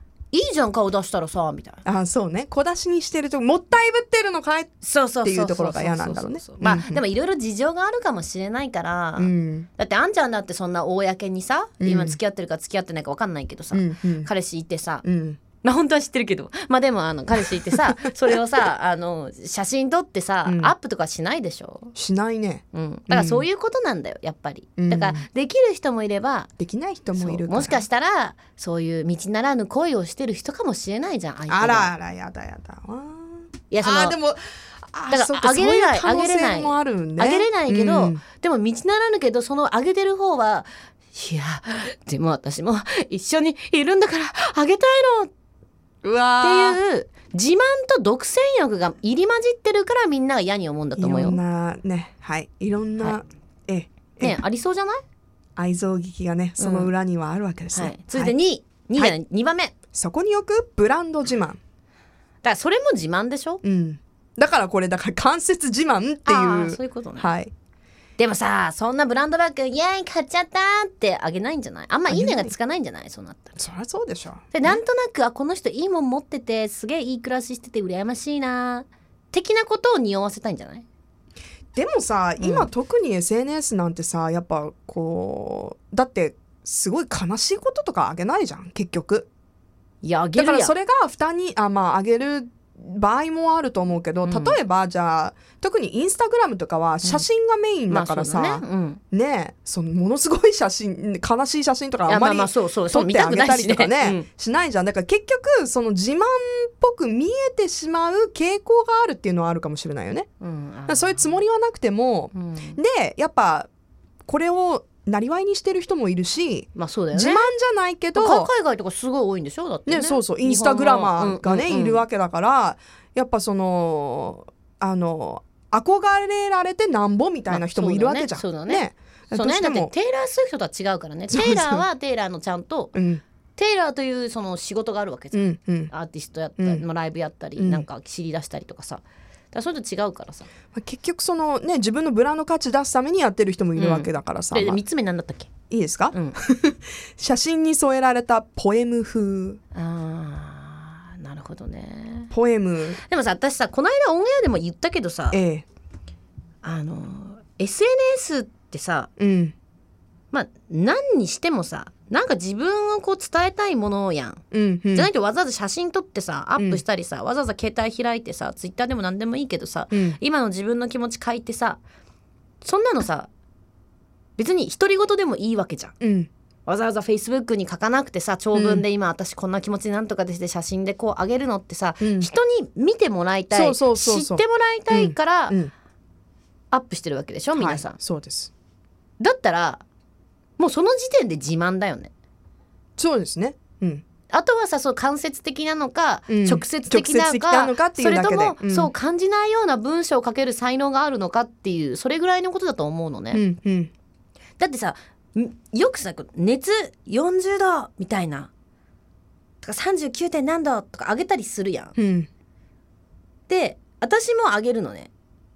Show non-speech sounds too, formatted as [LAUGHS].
いいじゃん顔出したらさみたいな。あそうね小出しにしてるともったいぶってるのかいそうそうそうそうっていうところが嫌なんだろうねまあ、うんうんでもいろいろ事情があるかもしれないから、うんだってあんちゃんだってそんな公にさ、うん今付き合ってるか付き合ってないか分かんないけどさ、うんうん彼氏いてさ、うんまあ本当は知ってるけどまあでもあの彼氏いて [LAUGHS] さそれをさあの写真撮ってさ、うんアップとかしないでしょ、しないねうん、だからそういうことなんだよやっぱり、うんだからできる人もいればできない人もいるそうからもしかしたらそういう道ならぬ恋をしてる人かもしれないじゃん相手があらあらやだやだわいやそのあーでもあだからそっかあげれないそういう可能あげれな性いもあるねあげれないけど、うんでも道ならぬけどそのあげてる方はいやでも私も一緒にいるんだからあげたいのっうわてーいう自慢と独占欲が入り混じってるからみんなが嫌に思うんだと思ういろんよ。なねはいいろんな、はえええねありそうじゃない、愛憎劇がねその裏にはあるわけですね、はい、続いて2位、2位じゃない、2番目だかそこに置くブランド自慢らそれも自慢でしょっうんだからこれだから関節自慢っていうそういうことね、はいでもさそんなブランドバッグイエーイ買っちゃったってあげないんじゃないあんまいいねがつかないんじゃないそうなったらそりゃそうでしょでなんとなくあこの人いいもん持っててすげえいい暮らししてて羨ましいな的なことを匂わせたいんじゃないでもさうん今特に SNS なんてさやっぱこうだってすごい悲しいこととかあげないじゃん結局いやあげだからるやんそれが負担にあまああげる場合もあると思うけどうん例えばじゃあ、特にインスタグラムとかは写真がメインだからさ、まあそうだねうんねえそのものすごい写真悲しい写真とかいあやんままありまあそうそう撮そうっ見てたあくげなたいりしとねかねうんしないじゃんだから結局その自慢っぽく見えてしまう傾向があるっていうのはあるかもしれないよねうんだからそういうつもりはなくてもうんでやっぱこれをなりわいにしてる人もいるしまあそうだよね自慢じゃないけどか海外とかすごい多いんでしょだってねね、そうそうインスタグラマーがね、日本のうんうんうんいるわけだからやっぱそのあの憧れられてなんぼみたいな人もいるわけじゃん。まあそうだねそうどだねそうねしだてってもテイラー・スウィフトとは違うからねそうテそうイラーはテイラーのちゃんとうんテイラーというその仕事があるわけじうゃん、んうんまアーティストやったり、うんまあライブやったり、うんなんか知り出したりとかさだからそういうの違うからさあ結局そのね自分のブランド価値出すためにやってる人もいるわけだからさ、でまあい3つ目なんだったっけいですか、うん [LAUGHS] 写真に添えられたポエム風あーなるほどねポエムでもさ私さこの間オンエアでも言ったけどさええあの SNS ってさうんまあ何にしてもさなんか自分をこう伝えたいものやん、うんうんじゃないとわざわざ写真撮ってさアップしたりさ、わざわざ携帯開いてさツイッターでも何でもいいけどさ、うん今の自分の気持ち書いてさそんなのさ別に独り言でもいいわけじゃんうんわざわざ Facebook に書かなくてさ長文で今私こんな気持ちなんとかでして写真でこう上げるのってさ、うん人に見てもらいたいそうそうそうそう知ってもらいたいからうんアップしてるわけでしょ、皆さん、はいそうですだったらもうその時点で自慢だよねそうですねうんあとはさそう間接的なのか、うん直接的な直接の的かなのかっていそうれだけとでも、うんそう感じないような文章を書ける才能があるのかっていうそれぐらいのことだと思うのね、うんうんだってさんよくさこう熱40度みたいなとか39点何度とか上げたりするやうん。んで私も上げるのね。